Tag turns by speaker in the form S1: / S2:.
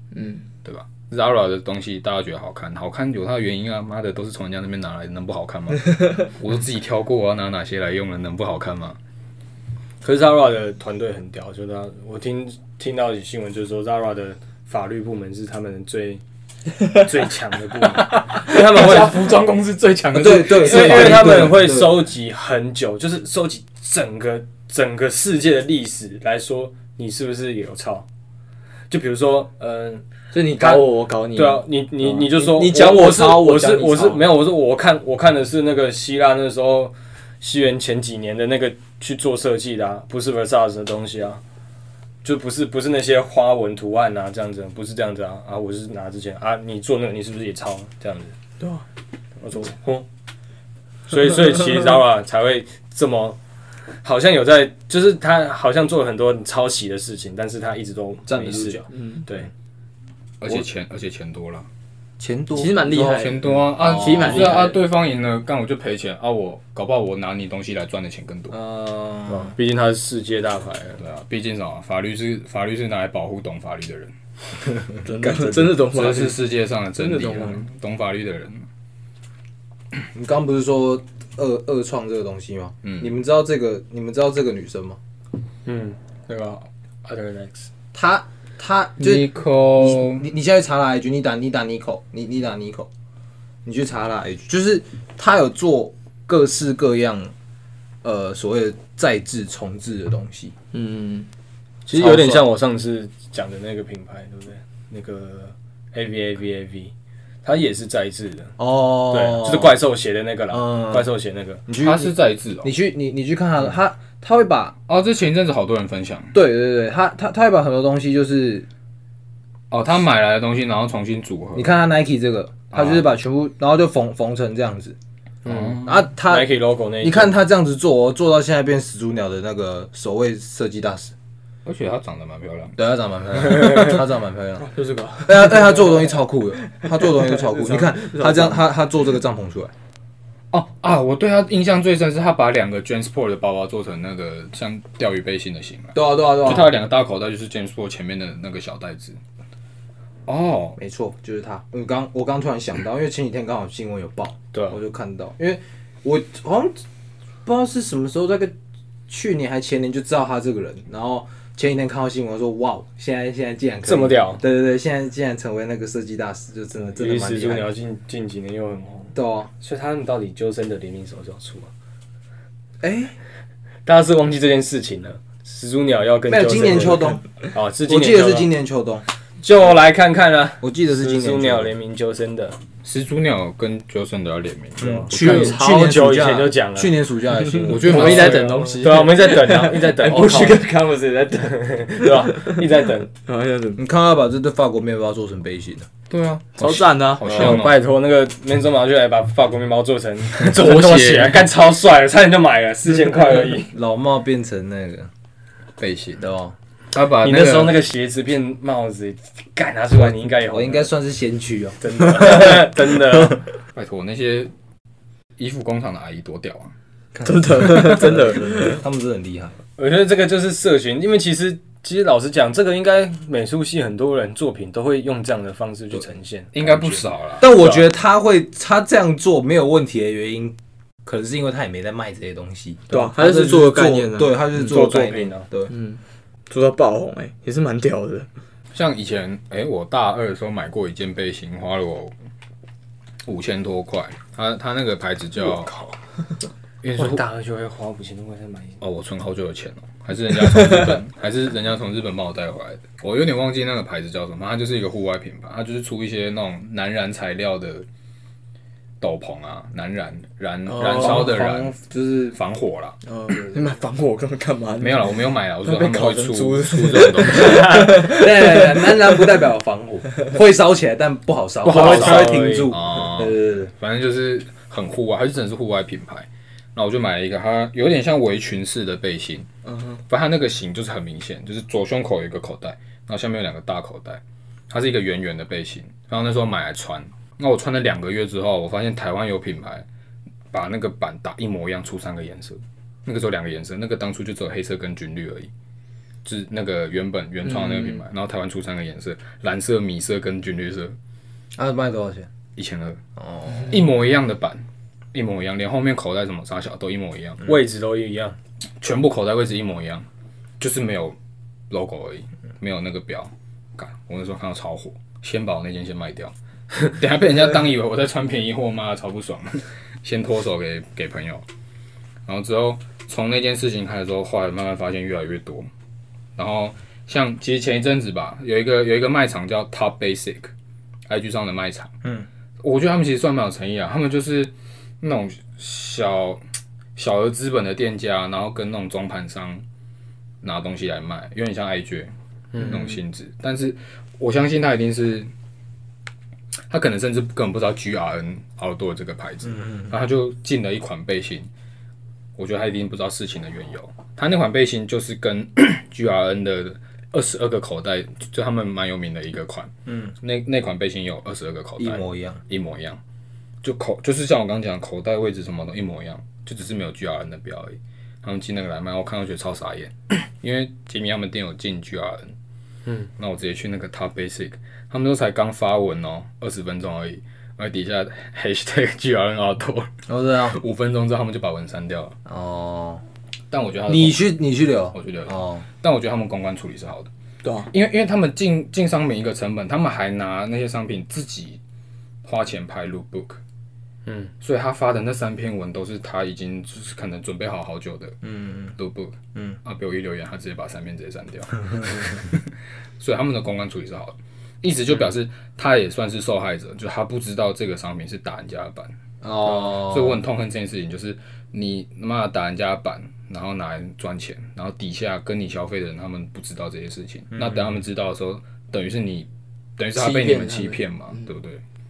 S1: 嗯，
S2: 对吧？Zara 的东西大家觉得好看，好看有它的原因啊，妈的都是从人家那边拿来的，能不好看吗？我都自己挑过，我啊要拿哪些来用了，能不好看吗？
S3: 可是 Zara 的团队很屌，就是他，我听听到新闻就是说 Zara 的法律部门是他们 最最强的部门， 因为他们会
S2: 家服装公司最 强的
S4: 对啊对，
S3: 因为因为他们会
S4: 对
S3: 收集很久，就是收集整个整个世界的历史来说，你是不是有抄？就比如说，嗯，
S1: 所以你搞我，我搞你。
S3: 对啊，，你你
S1: 嗯
S3: 你就说，
S1: 你你讲我
S3: 是
S1: 抄
S3: 我
S1: 我
S3: 是
S1: 讲你
S3: 我是
S1: 抄
S3: 没有，我说我看我看的是那个希腊那时候西元前几年的那个去做设计的啊，不是 Versace 的东西啊，就不是不是那些花纹图案啊，这样子不是这样子啊啊，我是拿之前啊，你做那个你是不是也抄这样子？
S1: 对啊，
S3: 我说哼，所以所以其实 Zara 才会这么。好像有在，就是他好像做了很多很抄袭的事情，但是他一直都
S4: 站得
S3: 没
S4: 住
S3: 事
S4: 脚。
S1: 嗯，
S3: 对，
S2: 而且钱而且钱多了。
S4: 钱多，
S1: 其实蛮厉害的。
S2: 钱多啊，啊，
S4: 其实蛮
S2: 不是
S1: 厉害
S2: 啊，
S1: 的
S2: 对方赢了，干我就赔钱啊，我搞不好我拿你东西来赚的钱更多。
S4: 呃，
S3: 毕竟他是世界大牌了。
S1: 嗯
S2: 对啊，毕竟什么，法律是法律是拿来保护懂法律的人，
S1: 真的真的懂吗
S2: 这？是世界上的真
S1: 真
S2: 理
S1: 的懂
S2: 啊
S1: 法律。
S2: 懂法律的人，
S4: 你刚不是说二二创这个东西吗？
S2: 嗯
S4: 你们知道这个你们知道这个女生吗？
S3: 嗯，那个 Other Next，
S4: 她她就是
S2: 尼科
S4: 你你现在查他 IG，你打你打 Nico，你你打 Nico，你去查他 IG，就是他有做各式各样呃所谓的再制重制的东西。
S1: 嗯，
S3: 其实有点像我上次讲的那个品牌，对不对？那个 A V A V A V，它也是在制的，
S4: 哦
S3: 对，就是怪兽鞋的那个啦，
S4: 嗯
S3: 怪兽鞋那个。
S4: 你去
S2: 他是在制哦
S4: 你，去你你去看他的，他他会把
S2: 哦，这前一阵子好多人分享
S4: 对对对，他他他会把很多东西就是
S2: 哦，他买来的东西然后重新组合
S4: 你，看他 Nike 这个，他就是把全部然后就缝缝成这样子，
S3: 嗯
S4: 啊他。
S3: ，Nike logo 那一个，
S4: 你看他这样子做、哦，做到现在变始祖鸟的那个首位设计大师，
S2: 而且她长得蛮漂亮的，
S4: 对，她长得蛮漂亮的，她长得蛮漂亮的。
S1: 就这个，
S4: 哎呀，哎，她做的东西超酷的，她做的东西都超酷。你看她这样，她她做这个帐篷出来，
S2: 哦啊，我对她印象最深是她把两个 James Port 的包包做成那个像钓鱼背心的型了，
S4: 对啊，对啊，对
S1: 哦
S2: 就
S4: 啊，
S2: 她有两个大口袋，就是 James Port 前面的那个小袋子。哦，
S4: 没错，就是他。我刚我刚突然想到，因为前几天刚好新闻有 报，
S2: 对啊
S4: 我就看到，因为我好像不知道是什么时候，大概去年还前年就知道他这个人，然后前几天看到新闻说，哇，哦现在现在竟然可以
S3: 这么屌
S4: 对对对，现在竟然成为那个设计大师，就真的真
S3: 于
S4: 的蛮
S3: 是
S4: 厉
S3: 就
S4: 害
S3: 你要
S4: 的。
S3: 近近几年又很红，
S4: 对啊，
S3: 所以他们到底究真的联名什么时候出啊？
S4: 哎，
S3: 大家是忘记这件事情了。始祖鸟要跟
S4: 没有
S3: Joseph
S4: 今年秋冬，
S3: 哦，是
S4: 我
S3: 今年秋
S4: 记得
S3: 冬，
S4: 是今年秋冬，
S3: 就来看看啦。
S4: 我记得是今
S3: 始祖
S4: 年
S3: 鸟
S4: 秋
S3: 联
S4: 冬。
S3: 名纠生的，
S2: 始祖鸟跟 Jason 都要联名，
S4: 嗯，
S3: 去年
S4: 超
S3: 去年
S4: 暑
S3: 久以
S4: 假
S3: 前就讲了
S4: 去年暑假的新闻，
S2: 我觉得
S1: 我
S2: 蛮
S1: 们一直
S2: 帅
S1: 在
S2: 的
S1: 等东西，
S3: 对啊，我们一直在等啊，一直在等，
S1: 不许
S3: 哦
S1: 跟 Converse 在等，
S3: 靠 对吧？一直在 等，
S1: 然后在等，
S4: 你看他把这对法国面包做成背心了，
S2: 对啊，
S1: 超赞的啊，
S2: 好
S3: 哦
S2: 像哦，
S3: 拜托那个面中马就来把法国面包做成做
S2: 拖
S3: 成
S2: 鞋
S3: 拖鞋，啊干超帅的，差点就买了，四千块而 已。
S4: 老帽变成那个，
S2: 背心，
S4: 对吧？
S2: 她把
S3: 你
S2: 那
S3: 啊那时候
S2: 个
S3: 那个鞋子变帽子，干拿出来，你应该也红
S4: 我应该算是先驱哦。
S3: 真 的真的，哦
S2: 拜托那些衣服工厂的阿姨多屌啊！
S1: 真的真的，
S4: 他们真的很厉害。
S3: 我觉得这个就是社群，因为其实其实老实讲，这个应该美术系很多人作品都会用这样的方式去呈现，
S2: 应该不少啦。
S4: 但我觉得他会他这样做没有问题的原因，可能是因为他也没在卖这些东西，
S1: 对啊
S4: 他就
S1: 他就是
S4: 是
S1: 做
S4: 做
S1: 概念啊
S4: 对，他就是
S3: 做
S4: 作
S3: 作
S4: 品
S3: 品啊。
S4: 对，
S1: 嗯， 做到爆红哎，也是蛮屌的，
S2: 像以前，哎、我大二的时候买过一件背心，花了我五千多块。它它那个牌子叫，因为是
S3: 我大二就会花五千多块钱买
S2: 哦，我存好久的钱哦，还是人家从日本， 还是人家从日本帮我带回来的。我有点忘记那个牌子叫什么，它就是一个户外品牌，它就是出一些那种难燃材料的斗篷啊，难燃燃燃烧的燃。
S4: 就是
S2: 防火啦，
S1: 哦， 你买防火干干嘛？
S2: 没有啦，我没有买啦，我说他
S1: 被
S2: 们
S1: 烤
S2: 会
S1: 成
S2: 出
S1: 猪
S2: 出这种东西，
S4: 对对对，男男不代表防火，会烧起来，但不好烧，
S3: 不好
S4: 它会
S3: 烧
S4: 它会
S3: 而
S4: 停
S3: 已
S4: 住。
S2: 哦
S4: 对对对，
S2: 反正就是很户外，它就真的是户外品牌。那我就买了一个，它有点像围裙式的背心，
S1: 嗯哼，
S2: 反正它那个型就是很明显，就是左胸口有一个口袋，然后下面有两个大口袋，它是一个圆圆的背心。然后那时候买来穿，那我穿了两个月之后，我发现台湾有品牌把那个版打一模一样，出三个颜色，那个只有两个颜色，那个当初就只有黑色跟军绿而已。就是那个原本原创的那个品牌，然后台湾出三个颜色：蓝色、米色跟军绿色，
S4: 啊，卖多少钱？
S2: 一千二，一模一样的版，一模一样，连后面口袋什么啥小都一模一样，
S3: 位置都一样，
S2: 全部口袋位置一模一样，就是没有 logo 而已，没有那个表。干，我那时候看到超火，先把我那件先卖掉， 等下被人家当以为我在穿便宜货，妈的超不爽。 先脱手给给朋友，然后之后从那件事情开始之后，后来慢慢发现越来越多。然后像其实前一阵子吧，有一个有一个卖场叫 Top Basic，IG 上的卖场，
S4: 嗯，
S2: 我觉得他们其实算蛮有诚意啊，他们就是那种小小额资本的店家，然后跟那种中盘商拿东西来卖，有点像 IG 那种性质。但是我相信他一定是，他可能甚至根本不知道 GRN Outdoor 这个牌子，然后他就进了一款背心。我觉得他一定不知道事情的缘由。他那款背心就是跟 GRN 的二十二个口袋，就他们蛮有名的一个款。嗯，那那款背心有二十二个口袋，
S4: 一模一样。
S2: 一模一样，就口就是像我刚刚讲，口袋位置什么都一模一样，就只是没有 GRN 的标而已。他们进那个来卖，我看到觉得超傻眼， 因为吉米他们店有进 GRN，嗯，那我直接去那个 Top Basic，他们都才刚发文哦，二十分钟而已，而底下 Hashtag GRN 好多，
S4: 哦，对啊，
S2: 五分钟之后他们就把文删掉了。
S4: 哦，
S2: 但我觉得他的
S4: 你
S2: 公，
S4: 去你去留
S2: 我觉得，
S4: 哦，
S2: 但我觉得他们公关处理是好的。
S1: 对啊，
S2: 因为因为他们进进商品一个成本，他们还拿那些商品自己花钱拍 look book，
S3: 嗯，
S2: 所以他发的那三篇文都是他已经就是可能准备好好久的
S4: 嗯
S2: look book，
S4: 嗯，
S2: 啊，给我一留言，他直接把三篇直接删掉， 所以他们的公关处理是好的，意思就表示他也算是受害者，就他不知道这个商品是打人家的版，
S4: 哦，
S2: 所以我很痛恨这件事情，就是你他妈的打人家板，然后拿来赚钱，然后底下跟你消费的人他们不知道这些事情，那等他们知道的时候，等于是你，等于是他被你们嗯欺骗嘛，对不对？